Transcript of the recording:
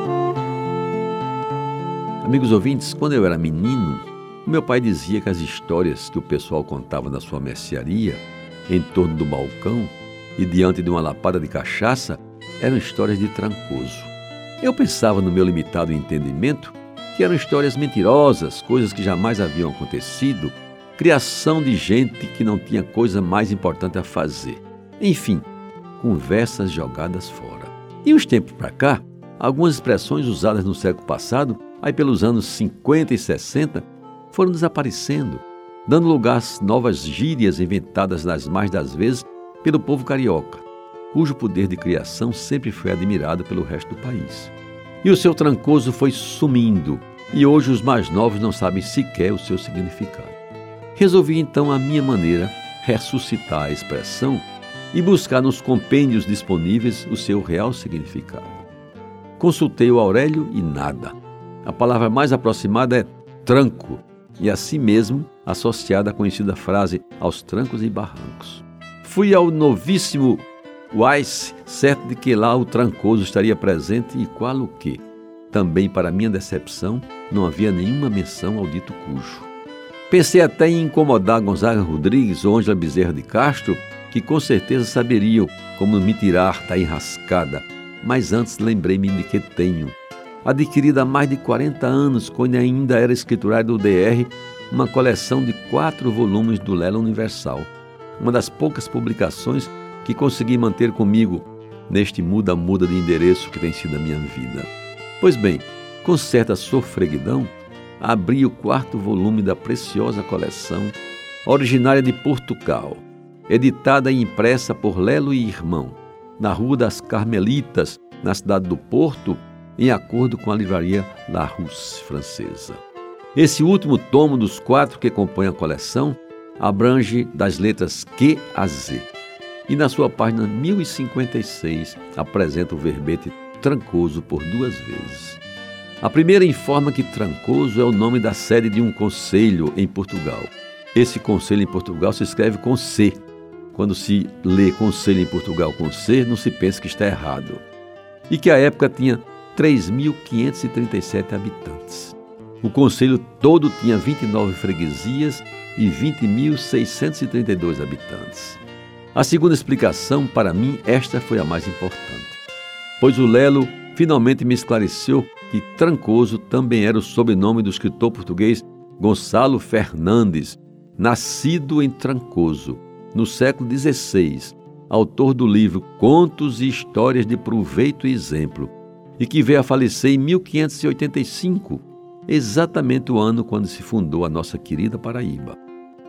Amigos ouvintes, quando eu era menino, meu pai dizia que as histórias que o pessoal contava na sua mercearia, em torno do balcão e diante de uma lapada de cachaça, eram histórias de trancoso. Eu pensava no meu limitado entendimento que eram histórias mentirosas, coisas que jamais haviam acontecido, criação de gente que não tinha coisa mais importante a fazer. Enfim, conversas jogadas fora. E uns tempos para cá, algumas expressões usadas no século passado, aí pelos anos 50 e 60, foram desaparecendo, dando lugar às novas gírias inventadas nas mais das vezes pelo povo carioca, cujo poder de criação sempre foi admirado pelo resto do país. E o seu trancoso foi sumindo, e hoje os mais novos não sabem sequer o seu significado. Resolvi então, à minha maneira, ressuscitar a expressão e buscar nos compêndios disponíveis o seu real significado. Consultei o Aurélio e nada. A palavra mais aproximada é tranco e assim mesmo associada à conhecida frase aos trancos e barrancos. Fui ao novíssimo Weiss, certo de que lá o trancoso estaria presente e qual o que. Também, para minha decepção, não havia nenhuma menção ao dito cujo. Pensei até em incomodar Gonzaga Rodrigues ou Ângela Bezerra de Castro que com certeza saberiam como me tirar da enrascada, mas antes lembrei-me de que tenho, adquirida há mais de 40 anos, quando ainda era escriturário do DR, uma coleção de quatro volumes do Lela Universal, uma das poucas publicações que consegui manter comigo neste muda-muda de endereço que tem sido a minha vida. Pois bem, com certa sofreguidão, abri o quarto volume da preciosa coleção, originária de Portugal, editada e impressa por Lelo e Irmão, na Rua das Carmelitas, na cidade do Porto, em acordo com a livraria La Rousse francesa. Esse último tomo dos quatro que compõem a coleção abrange das letras Q a Z. E na sua página 1056 apresenta o verbete Trancoso por duas vezes. A primeira informa que Trancoso é o nome da sede de um conselho em Portugal. Esse conselho em Portugal se escreve com C, quando se lê conselho em Portugal com C, não se pensa que está errado. E que a época tinha 3.537 habitantes. O conselho todo tinha 29 freguesias e 20.632 habitantes. A segunda explicação, para mim, esta foi a mais importante, pois o Lelo finalmente me esclareceu que Trancoso também era o sobrenome do escritor português Gonçalo Fernandes, nascido em Trancoso, no século XVI, autor do livro Contos e Histórias de Proveito e Exemplo, e que veio a falecer em 1585, exatamente o ano quando se fundou a nossa querida Paraíba.